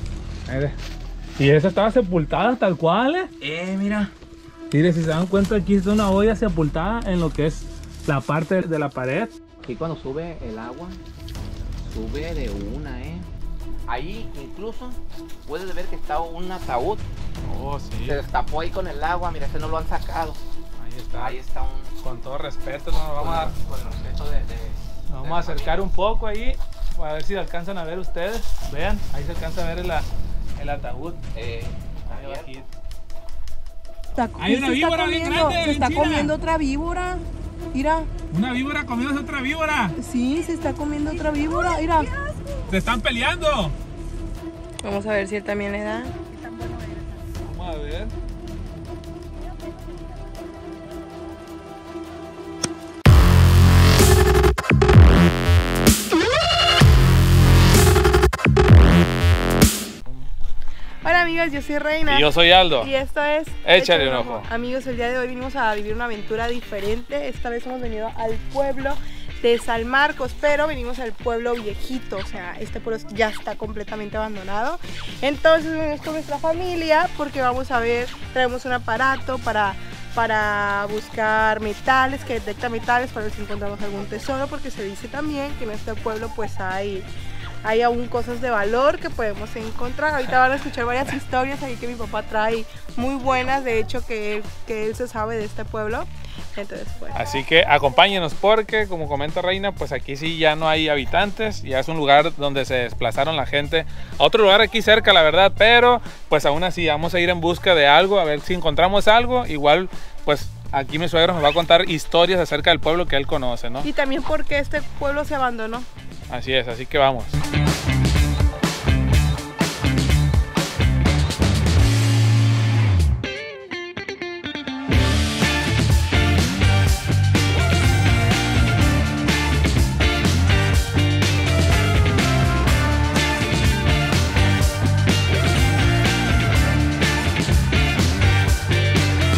Mire. Y esa estaba sepultada tal cual, ¿eh? Eh, mira. Mire, si se dan cuenta, aquí está una olla sepultada en lo que es la parte de la pared. Aquí cuando sube el agua, sube de una, ¿eh? Ahí incluso puedes ver que está un ataúd. Oh, sí. Se destapó ahí con el agua, mira, este no lo han sacado. Ahí está. Ahí está un... Con todo respeto, nos vamos a, con el respeto de... de- nos vamos a acercar un poco ahí para ver si alcanzan a ver ustedes. Vean, ahí se alcanza a ver el, el ataúd. eh, Ahí Hay una víbora bien comiendo- grande, Se está comiendo otra víbora. Mira, Una víbora comiéndose otra víbora. sí, se está comiendo otra víbora. Mira. Se están peleando. Vamos a ver si él también le da. Vamos a ver. Yo soy Reina. Y yo soy Aldo. Y esto es Échale un ojo. Amigos, el día de hoy vinimos a vivir una aventura diferente. Esta vez hemos venido al pueblo de San Marcos, pero venimos al pueblo viejito. O sea, este pueblo ya está completamente abandonado. Entonces venimos con nuestra familia porque vamos a ver, traemos un aparato para para buscar metales, que detecta metales para ver si encontramos algún tesoro, porque se dice también que en este pueblo pues hay hay aún cosas de valor que podemos encontrar. Ahorita van a escuchar varias historias aquí que mi papá trae muy buenas, de hecho que él, que él se sabe de este pueblo. Entonces, pues. Así que acompáñenos porque, como comenta Reina, pues aquí sí ya no hay habitantes, ya es un lugar donde se desplazaron la gente a otro lugar aquí cerca, la verdad, pero pues aún así vamos a ir en busca de algo, a ver si encontramos algo, igual pues aquí mi suegro nos va a contar historias acerca del pueblo que él conoce, ¿no? Y también porque este pueblo se abandonó. Así es, así que vamos.